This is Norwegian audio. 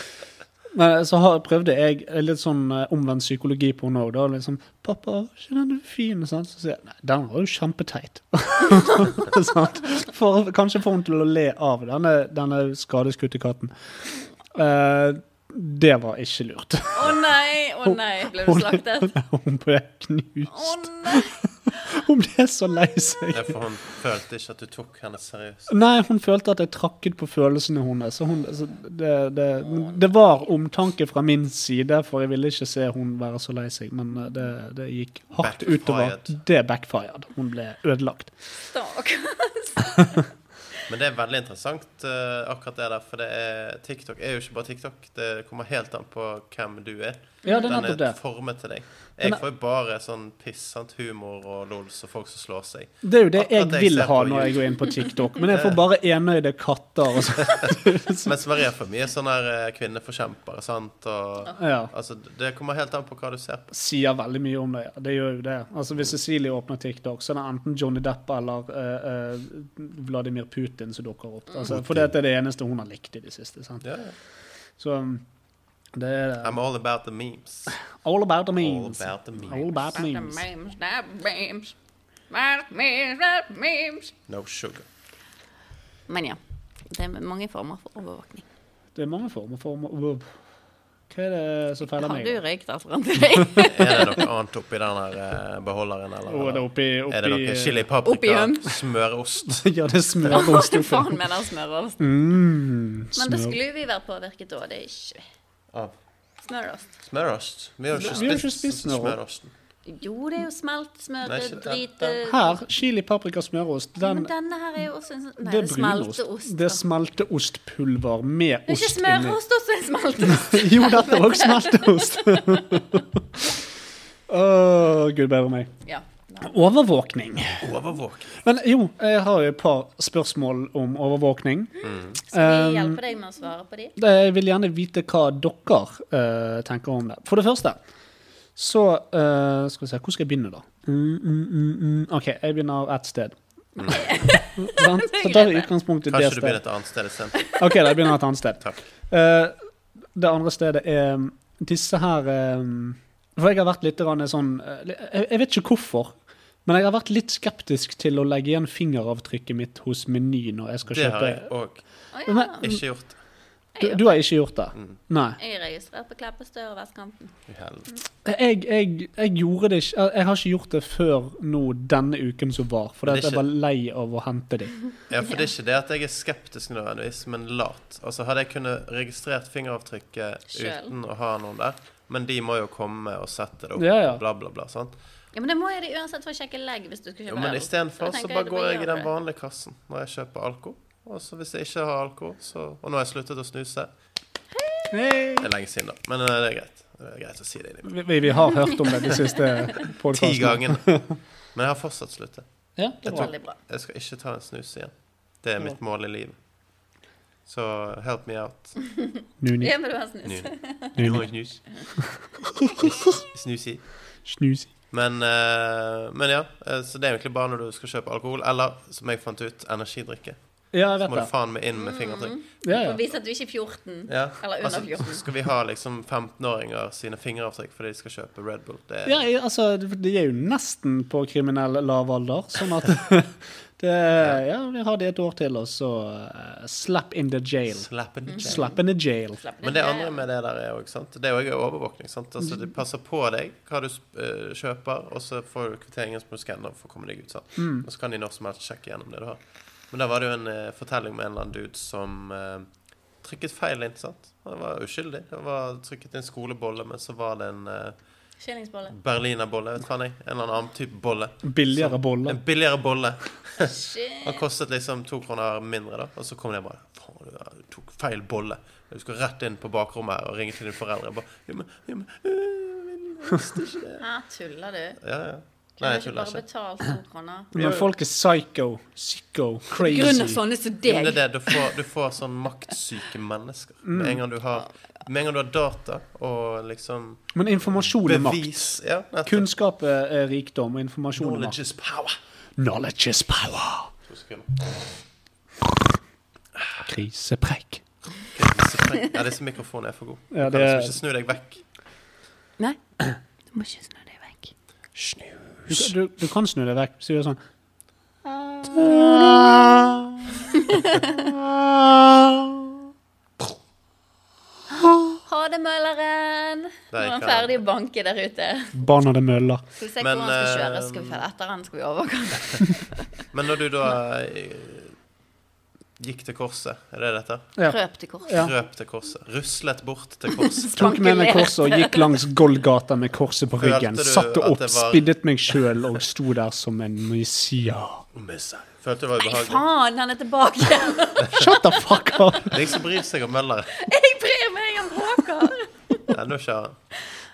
Men så har, prøvde jeg litt sånn eh, omvendt psykologi på henne òg. Da liksom 'Pappa, ikke den er fin?' og sånn. Så sier jeg 'Nei, den var jo kjempeteit'. Sant? for, kanskje få henne til å le av denne, denne skadeskutte katten. Eh, det var ikke lurt. Å nei, å nei, ble du slaktet? Hun ble knust. Å nei! Hun ble så lei seg. Det er for hun følte ikke at du tok henne seriøst. Nei, hun følte at jeg trakket på følelsene hennes. så Hun, altså, det, det, men det var omtanke fra min side, for jeg ville ikke se hun være så lei seg. Men eh, det, det gikk hardt Backfired. utover. Det backfired. Hun ble ødelagt. Stakkar. Men det er veldig interessant, eh, akkurat det der. For det er, TikTok er jo ikke bare TikTok. Det kommer helt an på hvem du er. Ja, det er Den nettopp det. er formet til deg. Den Jeg er- får jo bare sånn pissant humor og lols og folk som slår seg. Det er jo det jeg Akkurat det jeg vil ser ha på når jeg går inn på TikTok, men jeg får bare enøyde katter. Og så. Mens Maria får mye sånn her eh, kvinneforkjempere, sant, og Ja. Altså, det kommer helt an på hva du ser på. Sier veldig mye om det. ja. Det gjør jo det. Altså, Hvis Cecilie åpner TikTok, så er det enten Johnny Depp eller eh, eh, Vladimir Putin som dukker opp. Altså, for det er det eneste hun har likt i det siste. sant? Ja, ja. Så um, det er det. I'm all about the memes. All about the All memes. about the memes. All about memes. Memes, that memes. That memes, that memes. No sugar. Men ja, det er mange former for overvåkning. Det er mange former for Wow. Hva er det som feiler Har meg? du røykt et eller annet? Er det noe annet oppi den her eh, beholderen, eller? Å, det er oppi, oppi eh, er det noe chili Oppi paprika, den. smørost? Ja, det er smørost Hva oppi. faen mener smørost? Mm, Men det smør. skulle jo vi vært påvirket da, det er ikke Av smørost. Ah, smørost? Vi har jo Vi har ikke ikke spist spist smørost. smørosten. Jo, det er jo smelt smør, Nei, det ikke er det. drit det- Her. Chili, paprika, smørost. Den, Men denne her er jo også en sånn Nei, det det er er brunost. smelteost. Det er smelteostpulver med Det er ikke ost inni. smørost også en smelteost. Jo, dette er også smelteost. Å, gud bedre meg. ja. nei. Overvåkning. Overvåk. Men jo, jeg har jo et par spørsmål om overvåkning. Mm. Skal vi Um, hjelpe deg med å svare på de? Jeg vil gjerne vite hva dere eh, tenker om det. For det første så eh, Skal vi se, hvor skal jeg begynne, da? Mm, mm, mm, mm. OK, jeg begynner ett sted. Mm. Sant? Så da er utgangspunktet det Kanskje du begynner stedet. et annet sted isteden. OK, da jeg begynner et annet sted. Takk. Eh, det andre stedet er mm, disse her eh, For jeg har vært litt grann sånn eh, jeg, jeg vet ikke hvorfor. Men jeg har vært litt skeptisk til å legge igjen fingeravtrykket mitt hos Meny når jeg skal Det kjøpe. har jeg òg Å ja. Men- ikke gjort. Du, du har ikke gjort det? Mm. Nei. Jeg er registrert på Kleppestø og Vestkanten. i helvete. Jeg, jeg, jeg gjorde det ikke eh, Jeg har ikke gjort det før nå denne uken som var, Men fordi det er at jeg var lei av å hente dem. Ja, for det er ikke det at jeg er skeptisk nødvendigvis, men lat. Altså, hadde jeg kunnet registrert fingeravtrykket Selv. uten å ha noen der, men de må jo komme og sette det opp, Ja, ja. bla, bla, bla, sant? Ja, men det må jeg de uansett for å sjekke legg hvis du skal Jo, kjøpe men øl. istedenfor Da så tenker bare jeg du går jeg i gjøre den det. vanlige kassen når jeg kjøper alkohol. Og så hvis jeg ikke har alkohol, så Og nå har jeg sluttet å snuse. Hey. Det er lenge siden, da. Men eh, det er greit. Det er greit å si det innimellom. Vi, vi har hørt om det de siste Ti podkastene. ganger. Men jeg har fortsatt sluttet. Ja, det Jeg er bra. tror- Veldig bra. Jeg skal ikke ta en snus igjen. Det er Bra. mitt mål i livet. Så help me out. Nuni. Ja, men du sånn, har snus. Nune. Nuni. Snus. Snusi. Snus. Men, eh, men ja, eh, så det er egentlig bare når du skal kjøpe alkohol, eller som jeg fant ut, energidrikke. Ja, jeg Så må vet du det. faen meg inn med fingertrykk. Ja, For å ja. vise at du ikke er 14. Ja. Eller under Altså, 14. skal vi ha liksom 15-åringer sine fingeravtrykk fordi de skal kjøpe Red Bull? Det er, Ja, jeg- altså, de er jo nesten på kriminell lav alder, sånn at det, Ja, vi har det et år til, og så eh, slap in the jail. Slap Mm. in the jail. Slap in the jail. Slapp ned. Men det andre med det der er jo, ikke sant? Det er jo også overvåkning. sant? Altså, De passer på deg, hva du eh, kjøper, og så får du kvitteringen som du skanner for å komme deg ut. sant? Og så kan de når som helst sjekke gjennom det du har. Men der var det jo en eh, fortelling med en eller annen dude som eh, trykket feil inn. sant? Han var uskyldig. Han var trykket inn skolebolle, men så var det en eh, Skillingsbolle. berlinerbolle. vet faen jeg. En eller annen annen type bolle. Billigere boller. En billigere bolle. Shit. Han kostet liksom to kroner mindre, da. Og så kom de bare Faen, du har- du tok feil bolle. Du skal rett inn på bakrommet her og ringe til dine foreldre. Jeg Bare, ja, men, ja, men, øh, jeg visste ikke det. Her tuller du. Ja, ja. Nei, Kunne jeg du ikke tuller bare ikke. betalt to kroner? Men folk er psycho, psycho, Grunn av crazy. sånne som Ja, men deg. det er det. Du får, du får sånn maktsyke mennesker. Mm. Med en gang du har, med en gang du har data og liksom Men informasjon er makt. bevis ja, nettopp. Kunnskap er er rikdom, og informasjon er makt. Knowledge is power. Knowledge is power. To sekunder. Krisepreik. Ja, disse mikrofonene er for gode. Ja, Du kan liksom det, ikke snu deg vekk. Nei. Du må ikke snu deg vekk. du, du, du kan snu deg vekk hvis du gjør sånn. Ha det, mølleren. Nå er han ferdig å banke der ute. Barna det møller. Skal vi se Men, hvor han skal kjøre? eh, Skal vi følge etter han? Skal vi overkomme? Men når du da eh, gikk til korset, er det dette? Ja. Krøp til korset. Ja. Krøp til korset. Ruslet bort til korset. Tok med meg korset og gikk langs Golgata med korset på Følte ryggen. du Satte at opp, det var- spiddet meg sjøl og sto der som en messia. Følte det var Nei, ubehagelig. faen, han er tilbake! Shut the fuck up! Det er ingen som bryr seg om Møller. Jeg bryr meg, han bråker! Ennå ikke har han.